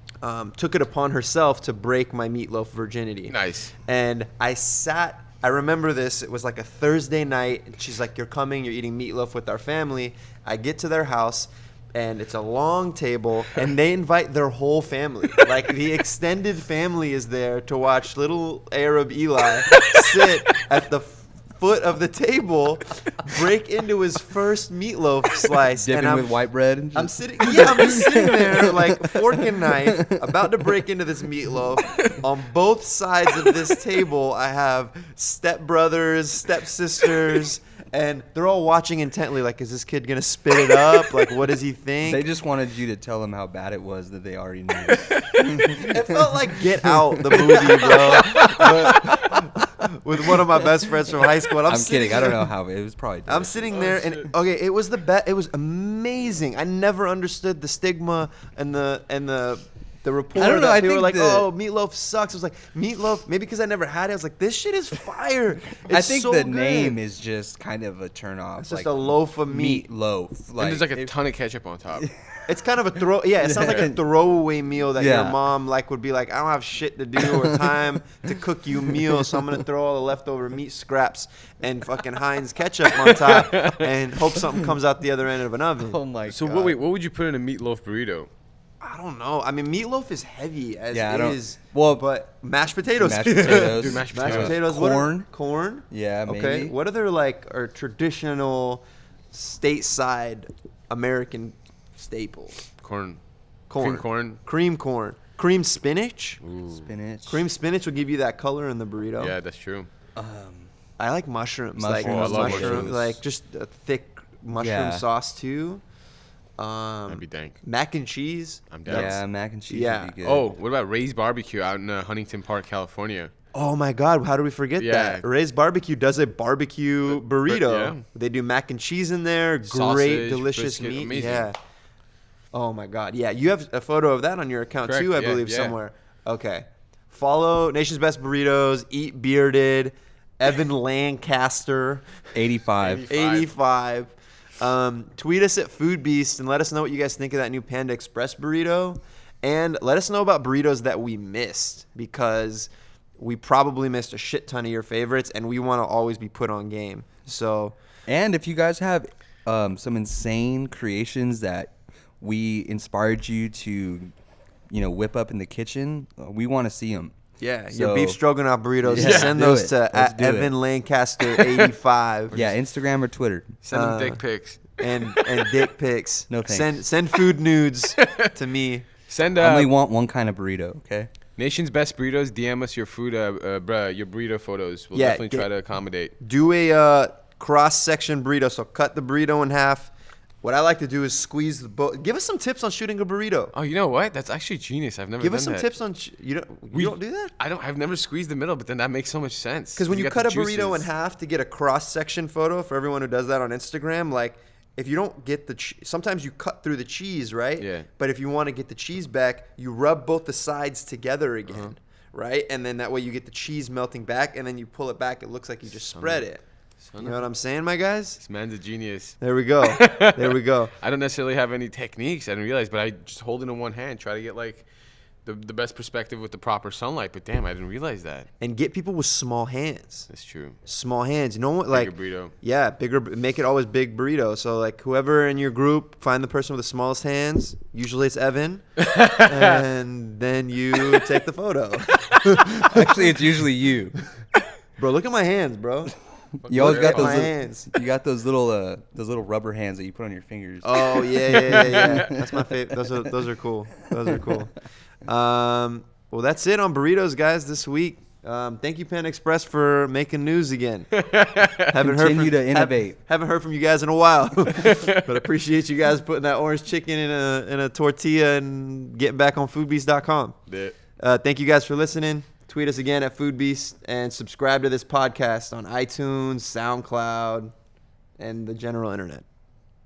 um, took it upon herself to break my meatloaf virginity. Nice. And I sat. I remember this. It was like a Thursday night, and she's like, "You're coming. You're eating meatloaf with our family." I get to their house, and it's a long table, and they invite their whole family. Like the extended family is there to watch little Arab Eli sit at the foot of the table, break into his first meatloaf slice, dipping and I'm, with white bread. and I'm sitting, yeah, I'm just sitting there like fork and knife, about to break into this meatloaf. On both sides of this table, I have stepbrothers, stepsisters, and they're all watching intently. Like, is this kid gonna spit it up? Like, what does he think? They just wanted you to tell them how bad it was that they already knew. it felt like Get Out, the movie, bro. But with one of my best friends from high school. And I'm, I'm sitting kidding. I don't know how it was probably. I'm sitting there, oh, and okay, it was the best. It was amazing. I never understood the stigma and the and the the report I don't know, that I people were like, think the- "Oh, meatloaf sucks." I was like, "Meatloaf," maybe because I never had it. I was like, "This shit is fire." I think so the good. name is just kind of a turnoff. It's just a loaf of meat. loaf. and there's like a if- ton of ketchup on top. It's kind of a throw. Yeah, it sounds like a throwaway meal that your mom like would be like, "I don't have shit to do or time to cook you a meal, so I'm gonna throw all the leftover meat scraps and fucking Heinz ketchup on top and hope something comes out the other end of an oven." Oh my So god. what, wait, what would you put in a meatloaf burrito? I don't know. I mean, meatloaf is heavy as it is. Yeah, I it don't- is. well, but mashed potatoes. mashed potatoes. Dude, mashed mashed potatoes. potatoes. what are- Corn. corn. Yeah, Okay. maybe. What other like are traditional stateside American staples? Corn. Corn. Cream corn. Cream corn. Cream spinach. Ooh. Spinach. Cream spinach will give you that color in the burrito. Yeah, that's true. Um, I like mushrooms. Like Mushrooms, Oh, I love mushroom, mushrooms. like just a thick mushroom Yeah. sauce too. Um, That'd be dank. mac and cheese. I'm down. yeah, mac and cheese yeah. would be good. Oh, what about Ray's Barbecue out in uh, Huntington Park, California? Oh my God! How do we forget Yeah. that? Ray's Barbecue does a barbecue bur- burrito. yeah. They do mac and cheese in there. Great, Sausage, delicious brisket, meat. amazing. Yeah. Oh my God! Yeah, you have a photo of that on your account Correct, too, I yeah, believe yeah. somewhere. Okay. Follow Nation's Best Burritos. Eat Bearded. Evan Lancaster. 85. 85. Um, tweet us at Foodbeast and let us know what you guys think of that new Panda Express burrito. And let us know about burritos that we missed because we probably missed a shit ton of your favorites and we want to always be put on game. So, And if you guys have um, some insane creations that we inspired you to, you know, whip up in the kitchen, uh, we want to see them. Yeah, your So- beef stroganoff burritos. Yeah, send do those it. to Let's at do it. Evan Lancaster eighty five. Yeah, Instagram or Twitter. Send them Uh, dick pics. and and dick pics. No thanks. Send send food nudes to me. Send I uh, only want one kind of burrito. Okay. Nation's Best Burritos. DM us your food, uh, uh, bruh, your burrito photos. We'll Yeah, definitely try to accommodate. Do a uh, cross section burrito. So cut the burrito in half. What I like to do is squeeze the boat. Give us some tips on shooting a burrito. Oh, you know what? That's actually genius. I've never Give us some that. tips on sh- you don't you We- don't do that I don't. I've never squeezed the middle, but then that makes so much sense. because when you, got cut a the burrito in half to get a cross section photo for everyone who does that on Instagram, like if you don't get the che- sometimes you cut through the cheese, right? Yeah. But if you want to get the cheese back, you rub both the sides together again, Uh-huh. right? And then that way you get the cheese melting back, and then you pull it back. It looks like you just spread it. Son You of know what I'm saying, my guys? This man's a genius. There we go. there we go. I don't necessarily have any techniques. I didn't realize, but I just hold it in one hand, try to get like the, the best perspective with the proper sunlight. But damn, I didn't realize that. And get people with small hands. That's true. Small hands. No one like burrito. Yeah, bigger. Make it always big burrito. So like whoever in your group, find the person with the smallest hands. Usually it's Evan, and then you take the photo. Actually, it's usually you. Bro, look at my hands, bro. You always got those. Little, hands. you got those little uh, those little rubber hands that you put on your fingers. Oh yeah, yeah, yeah, yeah. That's my favorite. Those are those are cool. Those are cool. Um, well, that's it on burritos, guys. This week. Um, thank you, Pan Express, for making news again. haven't Continue to hav- innovate. haven't heard from you guys in a while, but appreciate you guys putting that orange chicken in a in a tortilla and getting back on foodbeast.com. Yeah. Uh, thank you guys for listening. Tweet us again at Foodbeast and subscribe to this podcast on iTunes, SoundCloud, and the general internet.